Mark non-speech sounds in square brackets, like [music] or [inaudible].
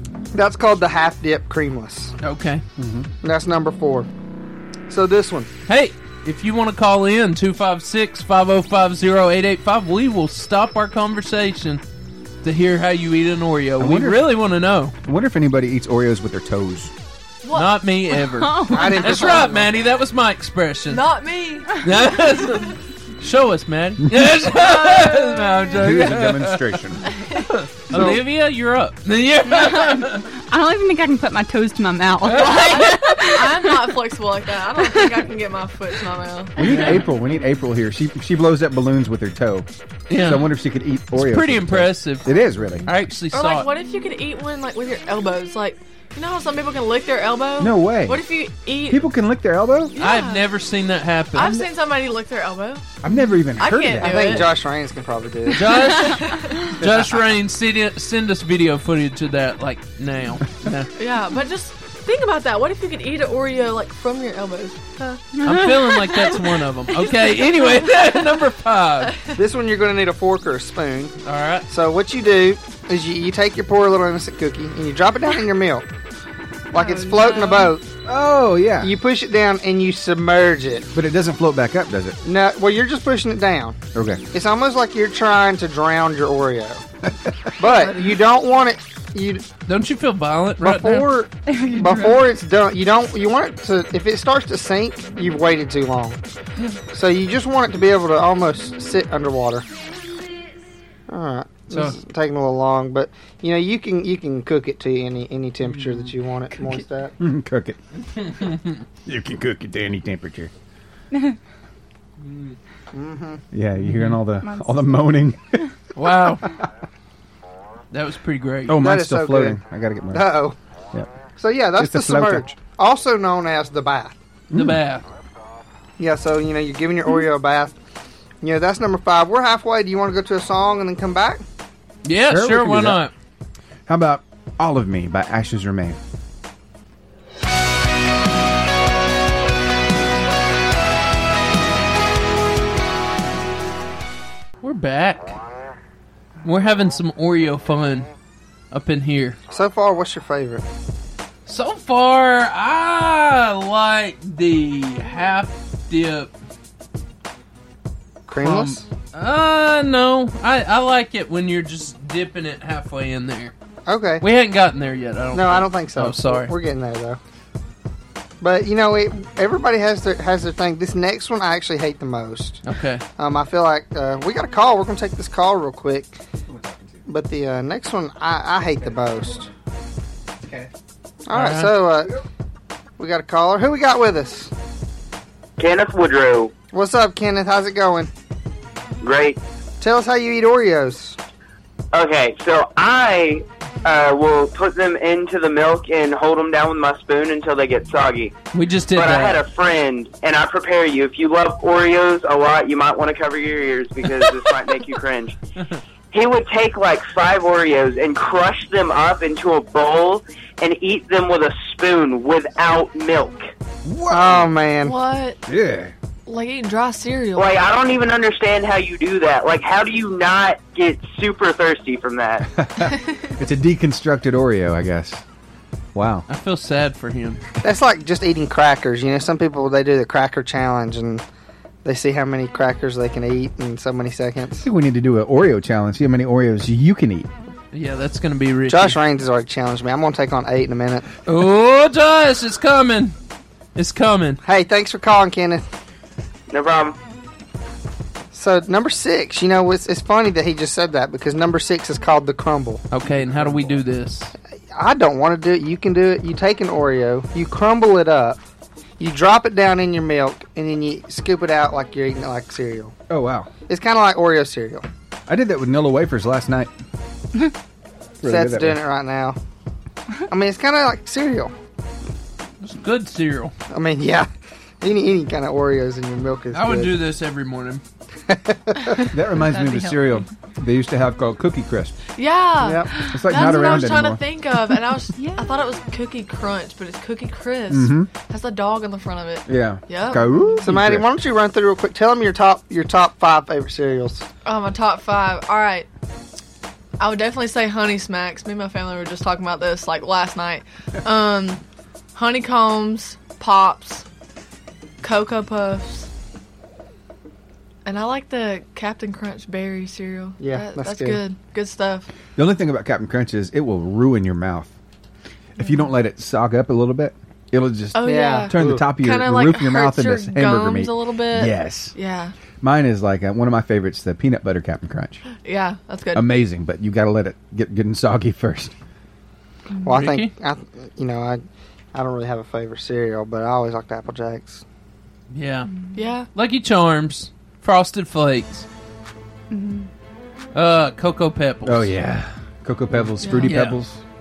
That's called the half dip creamless. Okay. Mm-hmm. And that's number four. So this one. Hey, if you want to call in 256-5050-885, we will stop our conversation to hear how you eat an Oreo. We wonder if- really want to know. I wonder if anybody eats Oreos with their toes. Not me [laughs] ever. Oh. I didn't That's put right, that on. Maddie. That was my expression. Not [laughs] me. [laughs] Show [laughs] us, Maddie. no, I'm joking. [laughs] Here's a demonstration. Olivia, you're up. [laughs] [laughs] I don't even think I can put my toes to my mouth. [laughs] [laughs] I'm not flexible like that. I don't think I can get my foot to my mouth. We need April. We need April here. She she blows up balloons with her toe. Yeah. So I wonder if she could eat Oreos. pretty with her toe. impressive. It is really. I actually Or like, what if you could eat one like with your elbows? Like, you know how some people can lick their elbow? No way. What if you eat? People can lick their elbow. I've never seen that happen. I've seen somebody lick their elbow. I've never even I heard of can't that. do I think it. Josh Raines can probably do it. Josh, [laughs] [laughs] Josh Rain, send, send us video footage of that, like [laughs] now. Nah. Yeah, but just think about that. What if you could eat an Oreo like from your elbows? Huh? I'm feeling like that's one of them. [laughs] Okay, anyway, [laughs] number five. This one you're going to need a fork or a spoon. All right. So what you do is you, you take your poor little innocent cookie and you drop it down in your milk, like it's floating about. Oh yeah. You push it down and you submerge it. But it doesn't float back up, does it? No, well you're just pushing it down. Okay. It's almost like you're trying to drown your Oreo, but you don't want it. You don't you feel violent right now? before before it's done. You don't. You want it to. If it starts to sink, you've waited too long. So you just want it to be able to almost sit underwater. All right. So- this is taking a little long, but you know you can you can cook it to any any temperature that you want it. Once that. cook it. You can cook it to any temperature. mm-hmm. Yeah, you hearing all the all the [laughs] moaning. Wow. That was pretty great. Oh, mine's still floating. I gotta get mine. Uh-oh. Yep. So yeah, that's It's the a floater. submerge, also known as the bath. The bath. Yeah, so you know you're giving your Oreo a bath. You know that's number five. We're halfway. Do you want to go to a song and then come back? Yeah, Sure, we sure, can why do that. not? How about "All of Me" by Ashes Remain? We're back. We're having some Oreo fun up in here. So far, what's your favorite? So far, I like the half dip Creamless? Um, uh, no. I, I like it when you're just dipping it halfway in there. Okay. We hadn't gotten there yet. I don't. No, I don't think so. Oh, sorry. We're getting there though. But you know, it, everybody has their has their thing. This next one I actually hate the most. Okay. Um, I feel like uh, we got a call. We're gonna take this call real quick. But the uh, next one I, I hate the most. Okay. All right, so uh, we got a caller. Who we got with us? Kenneth Woodrow. What's up, Kenneth? How's it going? Great. Tell us how you eat Oreos. Okay, so I uh, will put them into the milk and hold them down with my spoon until they get soggy. We just did but I that. had a friend, and I prepare you. If you love Oreos a lot, you might want to cover your ears because this might make you cringe. He would take like five Oreos and crush them up into a bowl and eat them with a spoon without milk. Oh man. What? Yeah. Like eating dry cereal. Like, I don't even understand how you do that. Like, how do you not get [laughs] super thirsty from that? It's a deconstructed Oreo, I guess. [laughs] Wow. I feel sad for him. That's like just eating crackers. You know, some people they do the cracker challenge and they see how many crackers they can eat in so many I seconds. think we need to do an Oreo challenge. See how many Oreos you can eat. Yeah, that's gonna be rich. Josh Raines has already challenged me. I'm gonna take on eight in a minute. Oh, Josh, it's coming. It's coming. Hey, thanks for calling, Kenneth. No problem. So number six, you know, it's, it's funny that he just said that because number six is called the crumble. Okay, and how do we do this? I don't want to do it. You can do it. You take an Oreo, you crumble it up, you drop it down in your milk, and then you scoop it out like you're eating it like cereal. Oh wow. It's kind of like Oreo cereal. I did that with Nilla wafers last [laughs] night. Really Seth's good that doing way. it right now. I mean, it's kind of like cereal. It's good cereal. I mean, yeah. Any any kind of Oreos in your milk is. I would good. do this every morning. That reminds me of a That'd be cereal they used to have called Cookie Crisp. e-, Yeah. It's like not That's what I around was trying anymore. to think of, and I was [laughs] I thought it was Cookie Crunch, but it's Cookie Crisp. Mhm. Has the dog on the front of it. Yeah. Yep. So Maddie, why don't you run through real quick? Tell them your top your top five favorite cereals. Oh, my top five. All right. I would definitely say Honey Smacks. Me and my family were just talking about this like last night. Um, honeycombs, pops, cocoa puffs, and I like the Captain Crunch berry cereal. Yeah, That- that's that's good. good. Good stuff. The only thing about Captain Crunch is it will ruin your mouth. If you don't let it sog up a little bit, it'll just Oh yeah. turn the top of your, Kinda, the like, roof of your mouth hurts into your hamburger gums meat. a little bit. Yes. Yeah. Mine is like uh one of my favorites, the peanut butter Captain Crunch. Yeah. That's good. Amazing, but you got to let it get good and soggy [laughs] first. Well, I think I, you know I I don't really have a favorite cereal, but I always liked Apple Jacks. Yeah. Yeah. Lucky Charms, Frosted Flakes, Mm-hmm. uh, Cocoa Pebbles. Oh yeah, Cocoa Pebbles, Fruity Yeah. Pebbles.